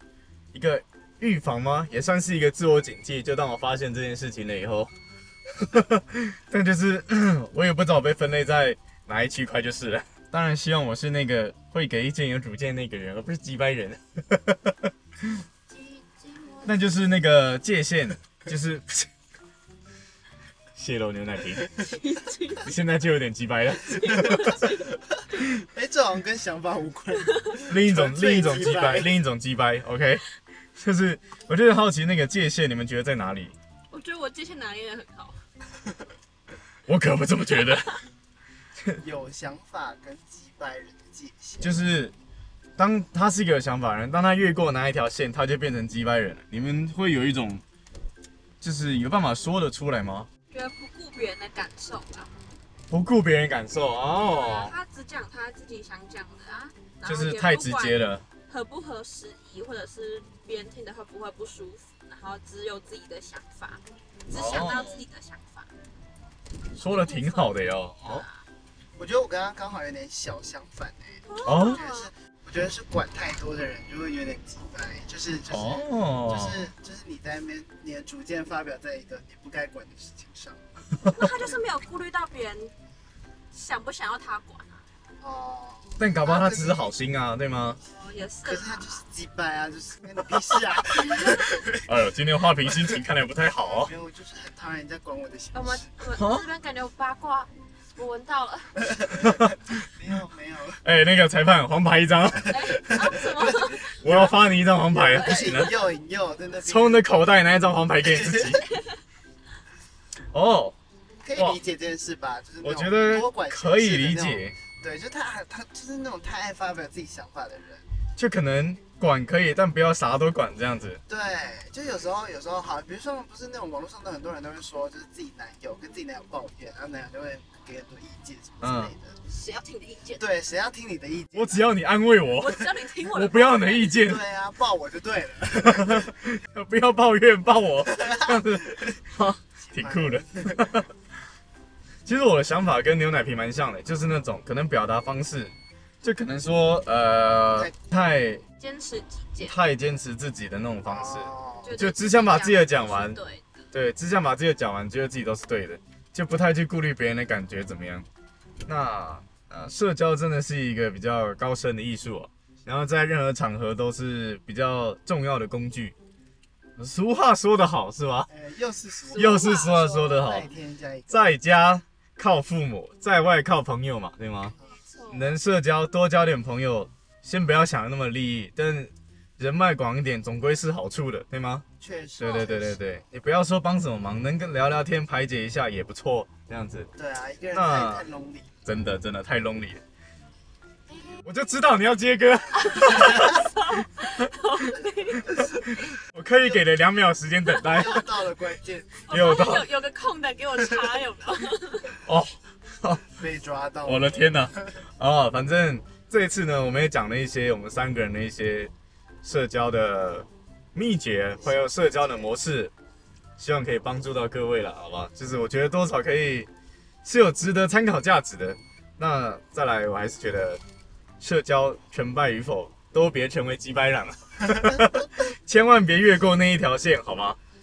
一个预防吗？也算是一个自我警惕。就当我发现这件事情了以后， 但就是 我也不知道我被分类在哪一区块就是了。当然希望我是那个会给意见有主见那个人，而不是鸡掰人。那就是那个界限，就是 泄露牛奶瓶，你现在就有点鸡掰了。哎，这好像跟想法无关。 另一种纯粹另一种鸡鸡掰，掰另一种鸡掰。OK，就是我就是好奇那个界限，你们觉得在哪里？我觉得我界限拿捏的很好。我可不这么觉得。 有想法跟击败人的界限，就是当他是一个有想法的人，当他越过哪一条线，他就变成鸡掰人了。你们会有一种，就是有办法说得出来吗？觉得不顾别人的感受吧。不顾别人感受对啊，哦，他只讲他自己想讲的啊，然就后是也太不直管接了。合不合时宜，或者是别人听的会不会不舒服，然后只有自己的想法，只想到自己的想法。说的挺好的哟。哦我觉得我跟他刚好有点小相反哎、哦我觉得是，我觉得是管太多的人就会有点击败，就是就是、就哦，是就是你在那边你的主见发表在一个你不该管的事情上。那他就是没有顾虑到别人想不想要他管啊。哦，但搞不好他只是好心啊，对吗？ 哦，也是可是啊他就是击败啊，就是跟你屁事啊！哎呦，今天花瓶心情看来不太好哦。没有，我就是很讨厌人家管我的心哦我们事。我哦我这边感觉有八卦，我闻到了。没有没 有，哎，那个裁判，黄牌一张。哎、啊，怎么？我要发你一张黄牌，不行啊了引，诱引诱在那边从你的口袋拿一张黄牌给你 自己。哦，可以理解这件事吧？就是那我种觉得多管闲可以事的理那种解，对，就他他就是那种太爱发表自己想法的人。就可能管可以，但不要啥都管这样子。对，就有时候有时候好，比如说不是那种网络上的很多人都会说，就是自己男友跟自己男友抱怨，然后男友就会给很多意见什么之类的。谁要听你的意见？对，谁要听你的意见啊？嗯我只要你安慰我我，只要你听我哦的。我不要你的意见，对啊，抱我就对了。不要抱怨，抱 我，这样子，好挺酷的。 其实我的想法跟牛奶瓶蛮像的，就是那种可能表达方式，就可能说呃太坚持己见，太坚持自己的那种方式。哦就就只想把自己的讲完对的，对，只想把自己的讲完，觉得自己都是对的，就不太去顾虑别人的感觉怎么样。那呃，社交真的是一个比较高深的艺术、哦，然后在任何场合都是比较重要的工具。俗话说得好，是吧？呃，又是什么？又是俗话说得好，再添加一个。在家靠父母，在外靠朋友嘛，对吗？没错。能社交多交点朋友，先不要想那么利益，但人脉广一点总归是好处的，对吗？哦确实。对对对对对，你不要说帮什么忙，能跟聊聊天排解一下也不错，这样子对啊，一个人那太太 lonely 了。真的真的太 lonely 了。我就知道你要接歌，我刻意给了两秒时间等待。 又到了关键，我发哦现有道 有有个空的给我插，有没有？哦，没被抓到。我的天哪！啊，反正这一次呢，我们也讲了一些我们三个人的一些社交的秘诀，还有社交的模式，希望可以帮助到各位了，好吧？就是我觉得多少可以是有值得参考价值的。那再来，我还是觉得社交成败与否都别成为鸡掰狼了，千万别越过那一条线，好吗？